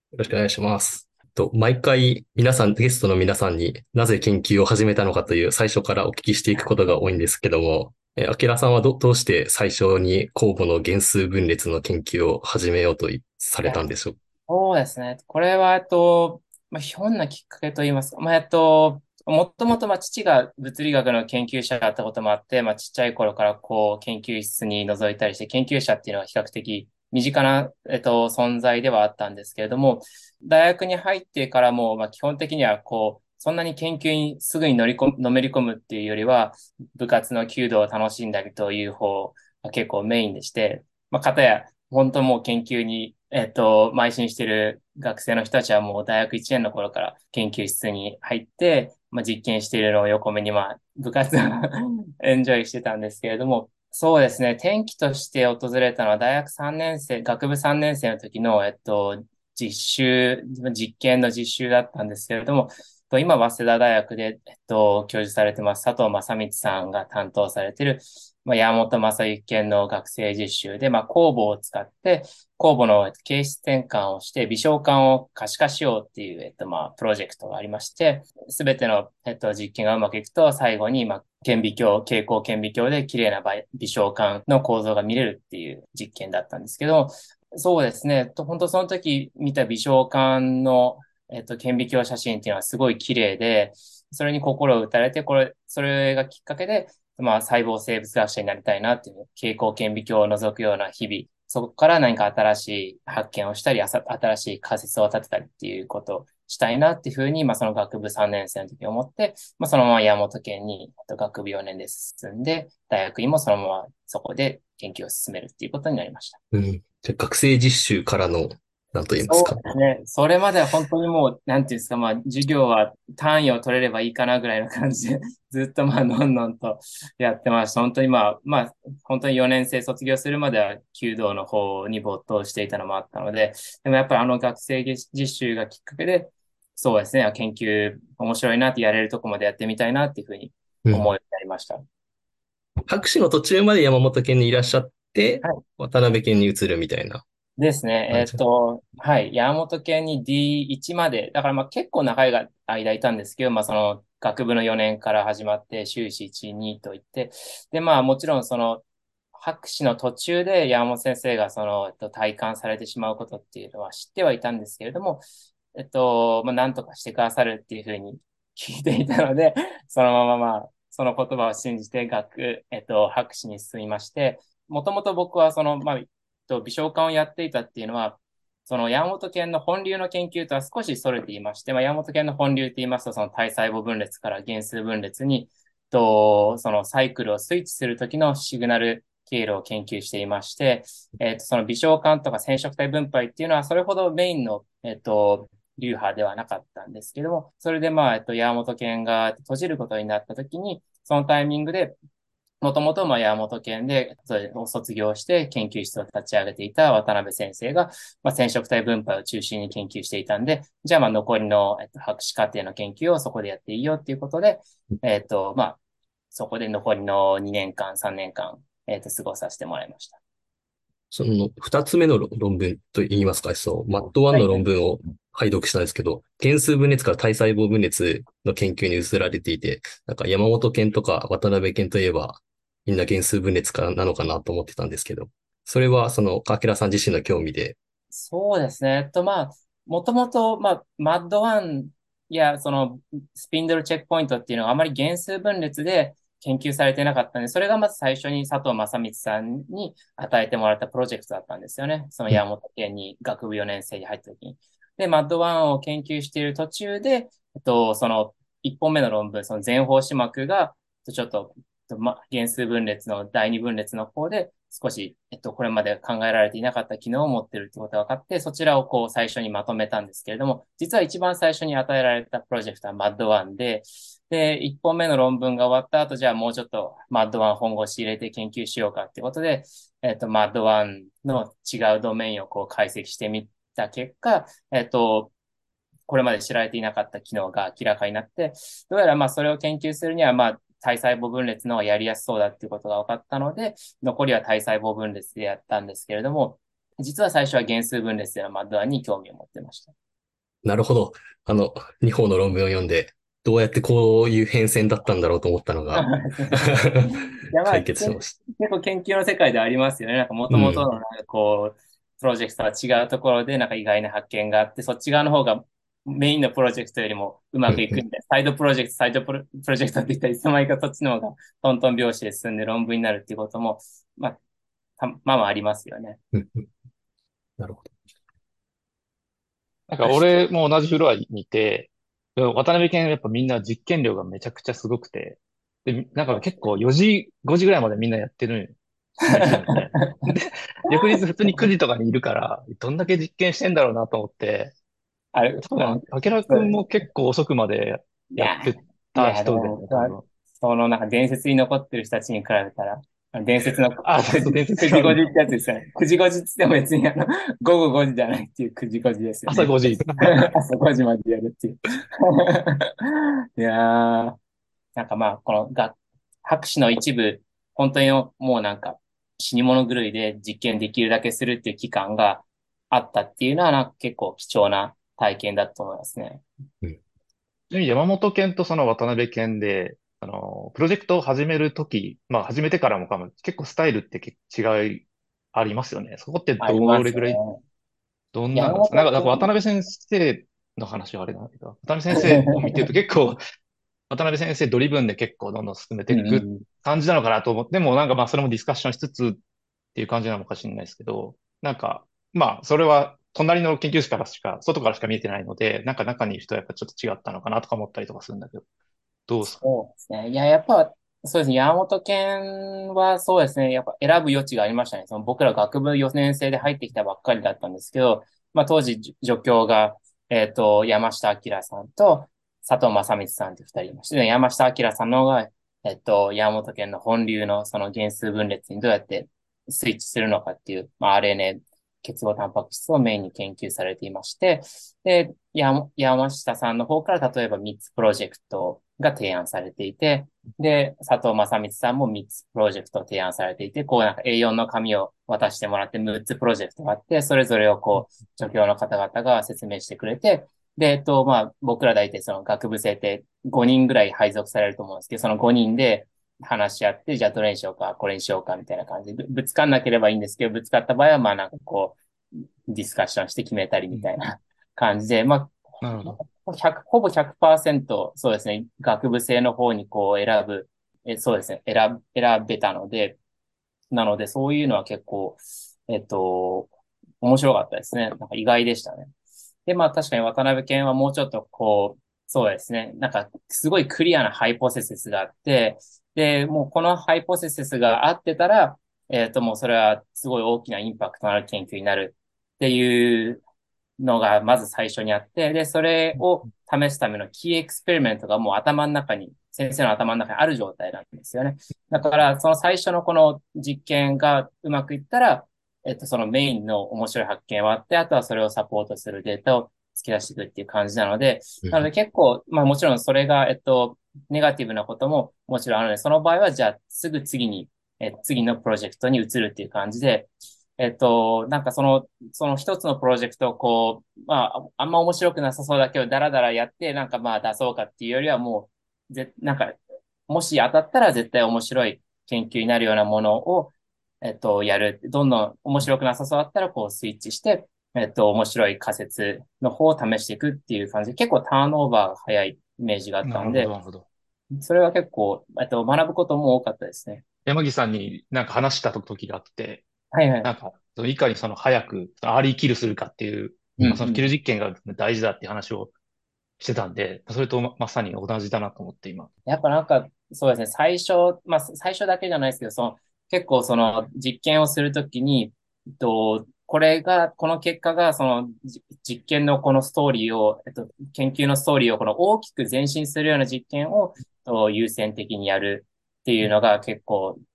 よろしくお願いします。と毎回皆さん、ゲストの皆さんになぜ研究を始めたのかという最初からお聞きしていくことが多いんですけども、え、アキラさんはどどうして最初に酵母の原数分裂の研究を始めようとされたんでしょう？そうですね。これは、えっと、まあ、ひょんなきっかけといいますか、まあ、えっと、もともと、まあ、父が物理学の研究者だったこともあって、まあ、ちっちゃい頃からこう、研究室に覗いたりして、研究者っていうのは比較的身近な、えっと、存在ではあったんですけれども、大学に入ってからも、まあ、基本的にはこう、そんなに研究にすぐに乗り込む、のめり込むっていうよりは、部活の弓道を楽しんだりという方が結構メインでして、まあ、かたや、本当もう研究に、えっと、邁進してる学生の人たちはもう大学1年の頃から研究室に入って、まあ、実験しているのを横目に、まあ、部活を エンジョイしてたんですけれども、そうですね、転機として訪れたのは大学3年生、学部3年生の時の、えっと、実習、実験の実習だったんですけれども、今、早稲田大学で、えっと、教授されてます佐藤正光さんが担当されている、まあ、山本正幸研の学生実習で、まあ、酵母を使って、酵母の形質転換をして、微小管を可視化しようっていう、えっと、まあ、プロジェクトがありまして、すべての、えっと、実験がうまくいくと、最後に、まあ、顕微鏡、蛍光顕微鏡で綺麗な微小管の構造が見れるっていう実験だったんですけど、そうですね、と本当その時見た微小管の、えっと、顕微鏡写真っていうのはすごい綺麗で、それに心を打たれて、これ、それがきっかけで、まあ、細胞生物学者になりたいなっていう、蛍光顕微鏡を覗くような日々、そこから何か新しい発見をしたり、新しい仮説を立てたりっていうことをしたいなっていうふうに、まあ、その学部3年生の時に思って、まあ、そのまま山本県にえっと学部4年で進んで、大学にもそのままそこで研究を進めるっていうことになりました。うん。じゃ学生実習からの、なんと言いますかそう。ですね。それまでは本当にもう、なんていうんですか、まあ、授業は単位を取れればいいかなぐらいの感じで、ずっとまあ、のんのんと やってました。本当にまあ、まあ、本当に4年生卒業するまでは、弓道の方に没頭していたのもあったので、でもやっぱりあの学生実習がきっかけで、そうですね、研究面白いなってやれるとこまでやってみたいなっていうふうにうん思うようになりました。博士の途中まで山本県にいらっしゃって、はい渡辺県に移るみたいな。ですね。はいえっと、はい。山本県に D1 まで、だからまあ結構長いが間いたんですけど、まあその学部の4年から始まって、修士1、2といって、でまあもちろんその博士の途中で山本先生がその、えっと、体感されてしまうことっていうのは知ってはいたんですけれども、えっと、まあなんとかしてくださるっていうふうに 聞いていたので、そのまままあ、その言葉を信じて学、えっと、博士に進みまして、もともと僕はその、まあ、と微小管をやっていたっていうのは、その山本県の本流の研究とは少し逸れていまして、まあ、山本県の本流って言いますと、その体細胞分裂から原数分裂に、と、そのサイクルをスイッチするときのシグナル経路を研究していまして、えっと、その微小管とか染色体分配っていうのは、それほどメインの、えっと、流派ではなかったんですけども、それでまあ、えっと、山本県が閉じることになったときに、そのタイミングで、もともと、まあ、山本県で、それを卒業して研究室を立ち上げていた渡辺先生が、まあ、染色体分配を中心に研究していたんで、じゃあ、まあ、残りの、えっと、博士課程の研究をそこでやっていいよっていうことで、えっと、まあ、そこで残りの2年間、3年間、えっと、過ごさせてもらいました。その二つ目の論文と言いますか、そう、マット1の論文を拝読したんですけど、原数分裂から体細胞分裂の研究に移られていて、なんか山本健とか渡辺健といえば、みんな原数分裂からなのかなと思ってたんですけど、それはその、かけらさん自身の興味で。そうですね。えっと、まあ、もともと、まあ、マッドワンや、その、スピンドルチェックポイントっていうのはあまり原数分裂で、研究されてなかったんで、それがまず最初に佐藤正光さんに与えてもらったプロジェクトだったんですよね。その山本県に学部4年生に入った時に。で、マッドワンを研究している途中で、えっと、その1本目の論文、その全方子膜が、ちょっと、ま、原数分裂の第二分裂の方で、少し、えっと、これまで考えられていなかった機能を持っているってことが分かって、そちらをこう最初にまとめたんですけれども、実は一番最初に与えられたプロジェクトはマッドワンで、で、1本目の論文が終わった後、じゃあもうちょっとマッドワン本腰入れて研究しようかってことで、えっと、マッドワンの違うドメインをこう解析してみた結果、えっと、これまで知られていなかった機能が明らかになって、どうやらまあそれを研究するには、まあ体細胞分裂の方がやりやすそうだっていうことが分かったので、残りは体細胞分裂でやったんですけれども、実は最初は原数分裂でのマッドワンに興味を持ってました。なるほど。あの、2本の論文を読んで、どうやってこういう変遷だったんだろうと思ったのが 解決しました。結構研究の世界でありますよね。なんか元々のなんかこう、プロジェクトは違うところでなんか意外な発見があって、そっち側の方がメインのプロジェクトよりもうまくいくんで、サイドプロジェクト、サイドプロジェクトって言ったらいつの間にかそっちの方がトントン拍子で進んで論文になるっていうことも、まあ、まあまあありますよね。なるほど。なんか俺も同じフロアにいて、渡辺県やっぱみんな実験量がめちゃくちゃすごくて、で、なんか結構4時、5時ぐらいまでみんなやってる で、翌日普通に9時とかにいるから、どんだけ実験してんだろうなと思って、あれ、多分、竹原くんも結構遅くまでやってた人で、そのなんか伝説に残ってる人たちに比べたら、伝説の、あ、そう伝説9時5時ってやつですよね。9時5時って言っても別にあの、午後5時じゃないっていう9時5時ですよね。朝5時。朝5時までやるっていう。いやー、なんかまあ、この学、博士の一部、本当にもうなんか死に物狂いで実験できるだけするっていう期間があったっていうのはなんか結構貴重な体験だと思いますね。うん。山本県とその渡辺県で、あの、プロジェクトを始めるとき、まあ始めてからもかも、結構スタイルって違いありますよね。そこってどれぐらい、どんなんですか？なんか、なんか渡辺先生の話はあれなんだけど、渡辺先生を 見てると結構、渡辺先生ドリブンで結構どんどん進めていく感じなのかなと思って、でもなんかまあそれもディスカッションしつつっていう感じなのかもしれないですけど、なんか、まあそれは隣の研究室からしか、外からしか見えてないので、なんか中にいる人はやっぱちょっと違ったのかなとか思ったりとかするんだけど。どうすか？そうですね。いや、やっぱ、そうですね。山本県はそうですね。やっぱ選ぶ余地がありましたね。その僕ら学部4年生で入ってきたばっかりだったんですけど、まあ当時助教が、えっ、ー、と、山下明さんと佐藤正光さんって二人いまして、山下明さんの方が、えっ、ー、と、山本県の本流のその原数分裂にどうやってスイッチするのかっていう、まあ RNA 結合タンパク質をメインに研究されていまして、で、山下さんの方から例えば3つプロジェクトが提案されていて、で、佐藤正光さんも3つプロジェクトを提案されていて、こうなんか A4 の紙を渡してもらって6つプロジェクトがあって、それぞれをこう、助教の方々が説明してくれて、で、えっと、まあ、僕ら大体その学部生って5人ぐらい配属されると思うんですけど、その5人で話し合って、じゃあどれにしようか、これにしようか、みたいな感じで、ぶつかんなければいいんですけど、ぶつかった場合は、まあなんかこう、ディスカッションして決めたりみたいな感じで、まあ、なるほど。100ほぼ100%、そうですね、学部生の方にこう選ぶ、えそうですね、選、選べたので、なのでそういうのは結構、えっと、面白かったですね。なんか意外でしたね。で、まあ確かに渡辺健はもうちょっとこう、そうですね、なんかすごいクリアなハイポセシスがあって、で、もうこのハイポセシスがあってたら、えっともうそれはすごい大きなインパクトのある研究になるっていうのがまず最初にあって、で、それを試すためのキーエクスペリメントがもう頭の中に、先生の頭の中にある状態なんですよね。だから、その最初のこの実験がうまくいったら、えっと、そのメインの面白い発見はあって、あとはそれをサポートするデータを突き出していくっていう感じなので、なので結構、まあもちろんそれが、えっと、ネガティブなことももちろんあるので、その場合はじゃあすぐ次に、え次のプロジェクトに移るっていう感じで、えっと、なんかその、その一つのプロジェクトをこう、まあ、あんま面白くなさそうだけど、だらだらやって、なんかまあ出そうかっていうよりはもう、ぜ、なんか、もし当たったら絶対面白い研究になるようなものを、えっと、やる。どんどん面白くなさそうだったら、こうスイッチして、えっと、面白い仮説の方を試していくっていう感じで、結構ターンオーバーが早いイメージがあったんで。それは結構、えっと、学ぶことも多かったですね。山木さんになんか話した時があって、はいはい。なんか、いかにその早く、アーリーキルするかっていう、うんうん、そのキル実験が大事だっていう話をしてたんで、それとまさに同じだなと思って今。やっぱなんか、そうですね、最初、まあ最初だけじゃないですけど、その結構その実験をするときに、えっと、これが、この結果が、その実験のこのストーリーを、えっと、研究のストーリーをこの大きく前進するような実験を優先的にやるっていうのが結構